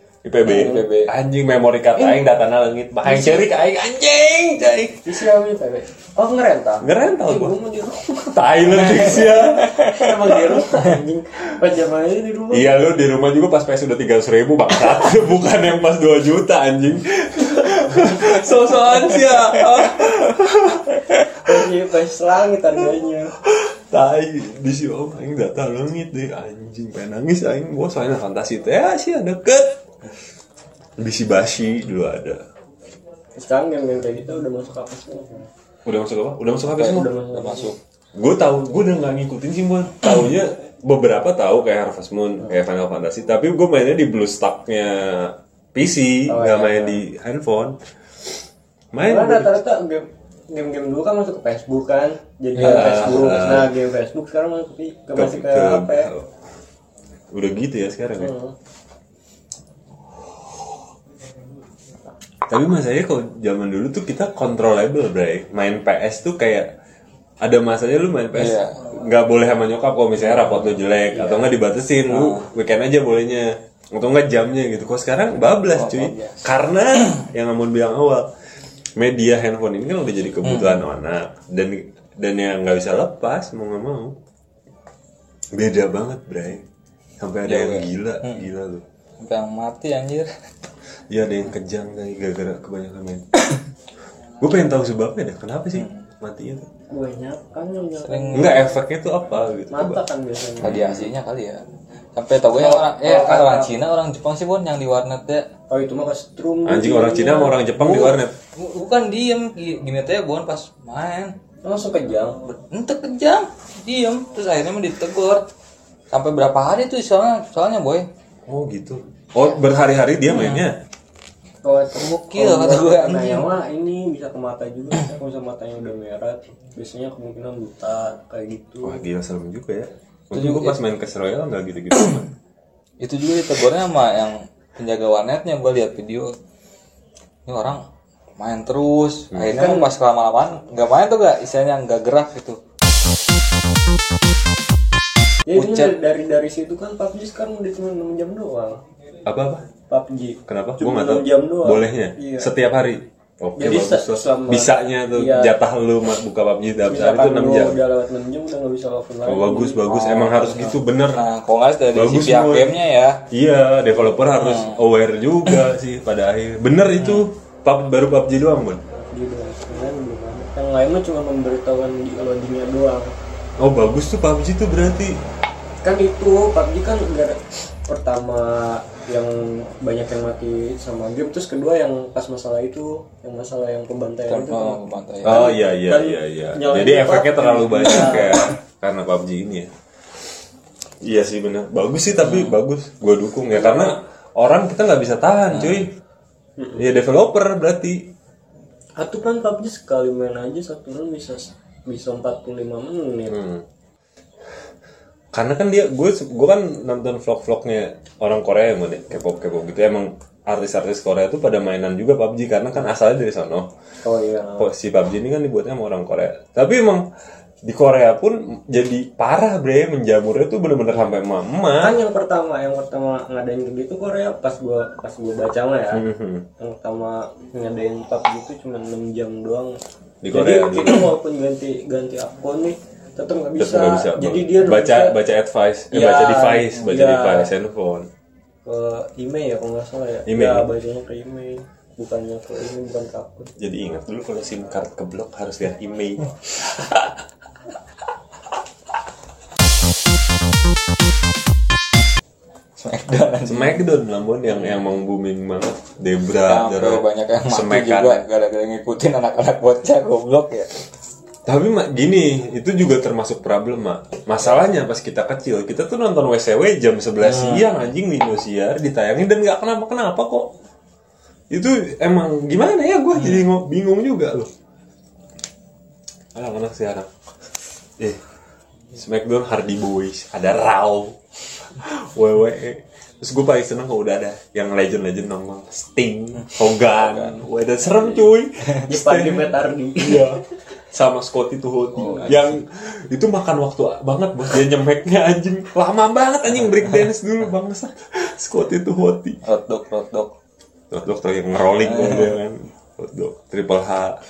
IPB. IPB. Anjing memori kata aing datana leungit. Bah Iya. aing ceurik aing anjing, cai. Di Xiaomi PB. Oh ngerental. Ngerental Ih, gua. gua mau di rumah. Thailand fix ya. Emang di rumah anjing. Pas zaman ini di rumah. Iya lu di rumah juga pas PS udah 300 ribu bangsat Bukan yang pas 2 juta anjing So-soan sih ya Anjing Iya, pas langit harganya. Tai di si om aing data leungit deh anjing pengen nangis aing gua soalnya fantasi teh ya, sih ada deket Bisi basi dulu ada Sekarang game-game kayak gitu udah masuk apa semua? Udah masuk apa? Udah masuk apa Udah, semua? udah masuk. gue tahu gue udah nggak ngikutin sih gue taunya beberapa tahu kayak Harvest Moon kayak Final Fantasy tapi gue mainnya di BlueStack-nya PC Oh, nggak iya. main di handphone main Karena gue- rata-rata game- game-game dulu kan masuk ke Facebook kan, jadi Iya. ada Facebook. Nah, game Facebook sekarang masuk ke, ke masih ke, ke- apa ya? udah gitu ya sekarang ya Hmm. tapi masanya kalau zaman dulu tuh kita controllable bray main PS tuh kayak ada masanya lu main PS Iya. nggak boleh sama nyokap kalau misalnya rapot lu jelek atau nggak dibatasin lu weekend aja bolehnya atau nggak jamnya gitu kalau sekarang bablas cuy karena yang Amon bilang awal media handphone ini kan udah jadi kebutuhan anak dan dan yang nggak bisa lepas mau nggak mau beda banget bray sampai ada Jauh yang ya. gila gila lu Sampai yang mati anjir. Iya ada yang kejang kali gara-gara kebanyakan main. gue pengen tahu sebabnya dah kenapa sih matinya tuh? Banyak kan yang Sering Enggak efeknya tuh apa gitu? mata kan biasanya. radiasinya kali ya. Sampai tau gue yang orang eh kalau kata- orang Cina, orang Jepang sih pun yang di warnet ya. Oh itu mah ke strum. Anjing orang Cina sama orang Jepang di warnet. Bu- Bukan diem, gi- gini teh bukan pas main. langsung kejang. Ente kejam, diem, terus akhirnya mah ditegur. Sampai berapa hari tuh soalnya soalnya boy. Oh gitu. Oh berhari-hari Iya. dia mainnya. Kalau Gokil, kata gue. Nah yang mah ini bisa ke mata juga. Saya kalau bisa matanya udah merah, biasanya kemungkinan buta kayak gitu. Wah gila serem juga ya. Untung gue pas main ke Royale nggak gitu-gitu. amat. Itu juga ditegurnya sama yang penjaga warnetnya gue lihat video. Ini orang main terus. Hmm. Akhirnya Kan- mah pas lama-lamaan nggak main tuh gak istilahnya nggak gerak gitu. Jadi Ya, ini Pucat. dari, dari dari situ kan PUBG sekarang udah cuma 6 jam doang. Apa apa? PUBG. Kenapa? Gue Cuma nggak tahu. enam jam doang. Bolehnya. Iya. Setiap hari. Oke, Jadi bagus se- lah. selama- Bisanya tuh Iya. jatah lu ma- buka PUBG dalam sehari Misalkan itu 6 lu jam. udah Ah, lewat 6 jam udah nggak bisa login lagi. Oh, bagus bagus emang harus gitu bener. ah. Nah, kalau nggak dari Bagus sisi pihak semua. gamenya ya. Iya, developer harus Oh. aware juga sih pada akhir. Bener Hmm. itu, pub, baru PUBG doang, Bun. Jadi doang. Sebenarnya belum ada. Gitu, Yang lain mah cuma memberitahuan di loadingnya doang. Oh, bagus tuh PUBG tuh berarti. Kan itu PUBG kan gara pertama yang banyak yang mati sama game terus kedua yang pas masalah itu yang masalah yang pembantaian itu Oh, bantai. Oh iya iya Eh, Dan iya iya. nyalain Jadi di efeknya PUBG. Iya. terlalu banyak kayak karena PUBG ini ya. Iya sih bener. Bagus sih tapi Hmm. bagus. Gue dukung ya karena orang kita nggak bisa tahan, Hmm. cuy. Ya developer berarti. Satu kan PUBG sekali main aja satu orang bisa bisa 45 menit. Hmm. Karena kan dia gue gue kan nonton vlog-vlognya orang Korea yang mana K-pop K-pop gitu emang artis-artis Korea tuh pada mainan juga PUBG karena kan asalnya dari sono. Oh iya. Po- si PUBG ini kan dibuatnya sama orang Korea. Tapi emang di Korea pun jadi parah bre menjamurnya tuh bener-bener sampai emak-emak. Kan yang pertama yang pertama ngadain kayak gitu Korea pas gua pas gua baca mah ya. Hmm. Yang pertama ngadain PUBG itu cuma 6 jam doang. Di Korea Jadi kita walaupun ganti ganti akun nih tetap nggak Terus bisa. nggak bisa. Jadi dia harus baca bisa baca advice, eh, Iya, baca device, baca iya. device handphone. ke email ya kalau nggak salah ya. Email. Ya bacanya ke email bukannya ke ini bukan ke akun. Jadi ingat dulu kalau SIM card keblok harus lihat email. Smackdown. Smackdown Lambon yang yang mau booming banget. Debra, Sampai banyak yang mati Smackdown. juga gara-gara ngikutin anak-anak bocah goblok ya. Tapi mak gini, itu juga termasuk problem mak. Masalahnya pas kita kecil, kita tuh nonton WCW jam 11 siang anjing di Indosiar ditayangin dan nggak kenapa kenapa kok. Itu emang gimana ya gue jadi ngo- bingung juga loh. Anak-anak sekarang, eh Smackdown Hardy Boys, ada Raw, WWE. Terus gue paling seneng kalau udah ada yang legend-legend nongol Sting, Hogan, Wah, udah serem cuy. Jepang di Metardi. Iya. sama Scotty Tuhoti yang itu makan waktu banget bos dia nyemeknya anjing lama banget anjing break dance dulu bangsa Scotty Tuhoti Rodok, rodok. Hot dog tuh yang ngerolling gitu kan. Hot dog triple H.